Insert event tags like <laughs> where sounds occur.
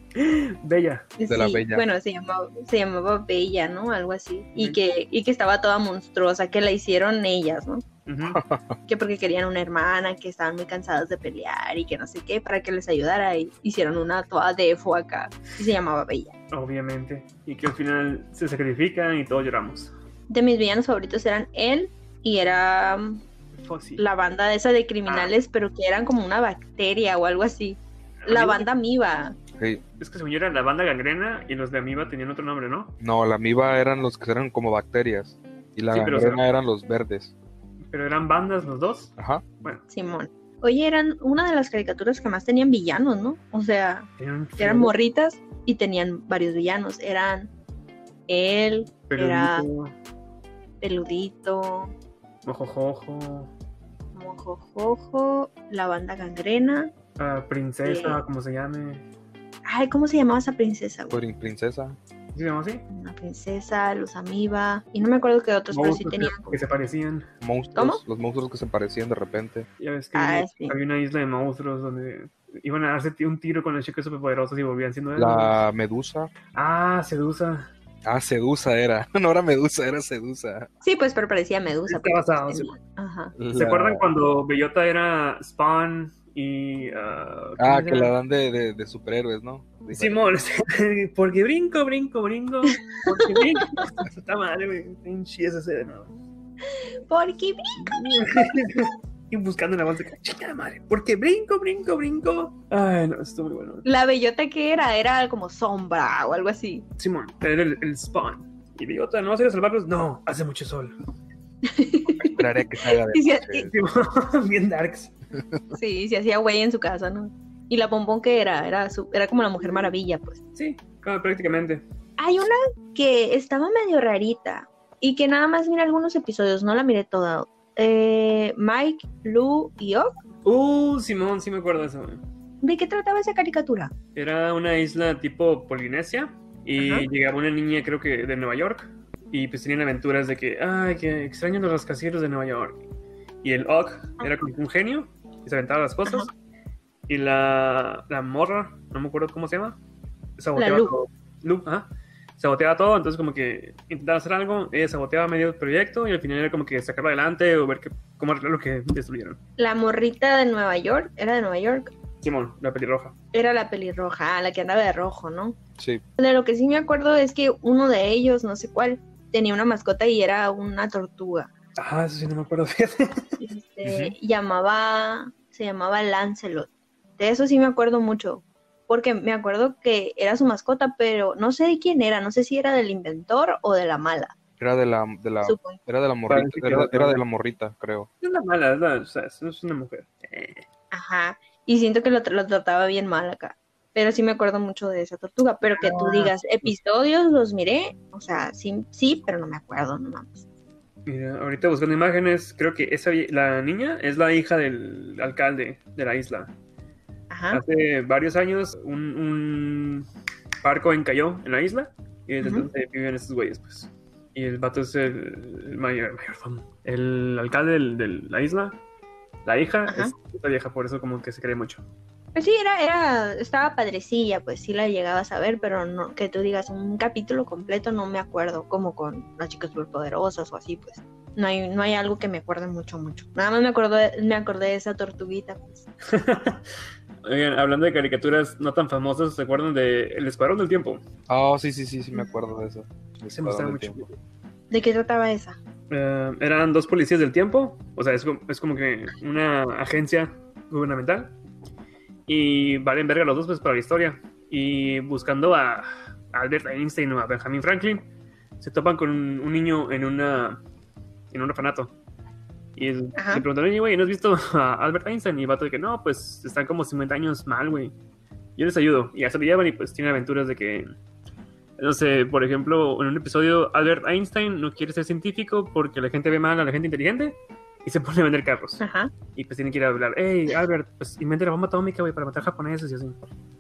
Bella. De la Bella. Bueno, se llamaba, se llamaba Bella, ¿no? Algo así. Y que, y que estaba toda monstruosa, que la hicieron ellas, ¿no? <laughs> Que porque querían una hermana, que estaban muy cansadas de pelear y que no sé qué, para que les ayudara y hicieron una toda defo acá y se llamaba Bella. Obviamente. Y que al final se sacrifican y todos lloramos. De mis villanos favoritos eran él y era mm, la banda esa de criminales, pero que eran como una bacteria o algo así. La banda Miva. Sí. Es que según yo era la banda gangrena y los de Amiba tenían otro nombre, ¿no? No, la amiba eran los que eran como bacterias. Y la Sí, pero gangrena eran los verdes. Pero eran bandas los dos. Ajá. Bueno, Simón. Oye, eran una de las caricaturas que más tenían villanos, ¿no? O sea, tenían eran morritas y tenían varios villanos. Eran él, era peludito, Peludito, mojojojo, Mojojojo, la banda gangrena. ah, princesa, Sí. como se llame. Ay, ¿cómo se llamaba esa princesa? güey? Prin- Princesa. ¿Sí se llama así? Una princesa, los amiba. Y no me acuerdo qué otros, pero sí Monstruos tenían. que- que se parecían. Monstruos. ¿Cómo? Los monstruos que se parecían de repente. Ya ves que Ah, había- sí. había una isla de monstruos donde iban a darse un tiro con las chicas superpoderosas y volvían siendo ellos. La medusa. Ah, Sedusa. Ah, Sedusa era. <laughs> No era Medusa, era Sedusa. Sí, pues, pero parecía medusa. Está basado, sí. Ajá. ¿Se acuerdan cuando Bellota era Spawn y... ah, Ah, ¿cómo que la dan de, de, de superhéroes, ¿no? De- Simón, <laughs> porque brinco, brinco, brinco, porque brinco. <laughs> Está madre, güey. Pinche esa serie, no. Porque <laughs> y buscando en la bolsa, chica madre, porque brinco, brinco, brinco. Ay, no, esto muy bueno. la bellota que era, era como sombra o algo así. Simón, era el, el Spawn. Y Bellota, ¿no vas a ir a salvarlos? No, hace mucho sol. Esperaré que salga de Y si- bien darks. Sí, se hacía güey en su casa, ¿no? Y la bombón que era, era, su- era como la mujer maravilla, pues. Sí, claro, prácticamente. Hay una que estaba medio rarita y que nada más miré algunos episodios, no la miré toda. Eh, Mike, Lou y Ock. Uh, Simón, sí me acuerdo de eso. ¿De qué trataba esa caricatura? Era una isla tipo Polinesia y Ajá. llegaba una niña, creo que de Nueva York, y pues tenían aventuras de que, ay, que extraño los rascacielos de Nueva York. Y el Ock era como un genio y se aventaba las cosas. Y la, la morra, no me acuerdo cómo se llama, saboteaba todo. Lu, ajá. Saboteaba todo, entonces como que intentaba hacer algo, ella saboteaba medio proyecto y al final era como que sacarlo adelante o ver que, cómo arreglar lo que destruyeron. La morrita de Nueva York, era de Nueva York, Simón, la pelirroja. era la pelirroja, ah, la que andaba de rojo, ¿no? Sí. De lo que sí me acuerdo es que uno de ellos, no sé cuál, tenía una mascota y era una tortuga. Ah, eso sí no me acuerdo, fíjate. Este, <laughs> llamaba, se llamaba Lancelot. De eso sí me acuerdo mucho, porque me acuerdo que era su mascota, pero no sé de quién era, no sé si era del inventor o de la mala. Era de la, de la, supongo. era de la morrita, era, de la morrita, creo. Es la mala, es, la, o sea, es una mujer. Eh, Ajá. Y siento que lo, tra- lo trataba bien mal acá. Pero sí me acuerdo mucho de esa tortuga. Pero que tú Ah. digas, episodios los miré. O sea, sí, sí, pero no me acuerdo, no mames. Mira, ahorita buscando imágenes, creo que esa la niña es la hija del alcalde de la isla. Ajá. Hace varios años un, un barco encalló en la isla y desde Ujú. entonces viven estos güeyes, pues. Y el vato es el, el mayor, mayordomo, el alcalde de la isla. La hija Ajá. es esta vieja, por eso como que se cree mucho. Pues sí, era, era, estaba padrecilla, pues sí la llegabas a ver, pero no, que tú digas un capítulo completo, no me acuerdo, como con las chicas superpoderosas o así, pues. No hay, no hay algo que me acuerde mucho, mucho. Nada más me acuerdo de- me acordé de esa tortuguita, pues. <laughs> Oigan, hablando de caricaturas no tan famosas, ¿se acuerdan de El Escuadrón del Tiempo? Oh, sí, sí, sí, sí, me acuerdo de eso. Se me gustaba mucho. tiempo. ¿De qué trataba esa? Eh, eran dos policías del tiempo, o sea, es como, es como que una agencia gubernamental y valen verga los dos pues para la historia y buscando a Albert Einstein o a Benjamin Franklin se topan con un, un niño en una en un orfanato y le preguntan, oye, güey, ¿no has visto a Albert Einstein? Y el vato de que no, pues están como 50 años mal, güey. Yo les ayudo. Y ya se lo llevan y pues tienen aventuras de que no sé, por ejemplo, en un episodio, Albert Einstein no quiere ser científico porque la gente ve mal a la gente inteligente y se pone a vender carros. Ajá. Y pues tienen que ir a hablar, hey, Albert, pues inventa la bomba atómica, güey, para matar japoneses y así.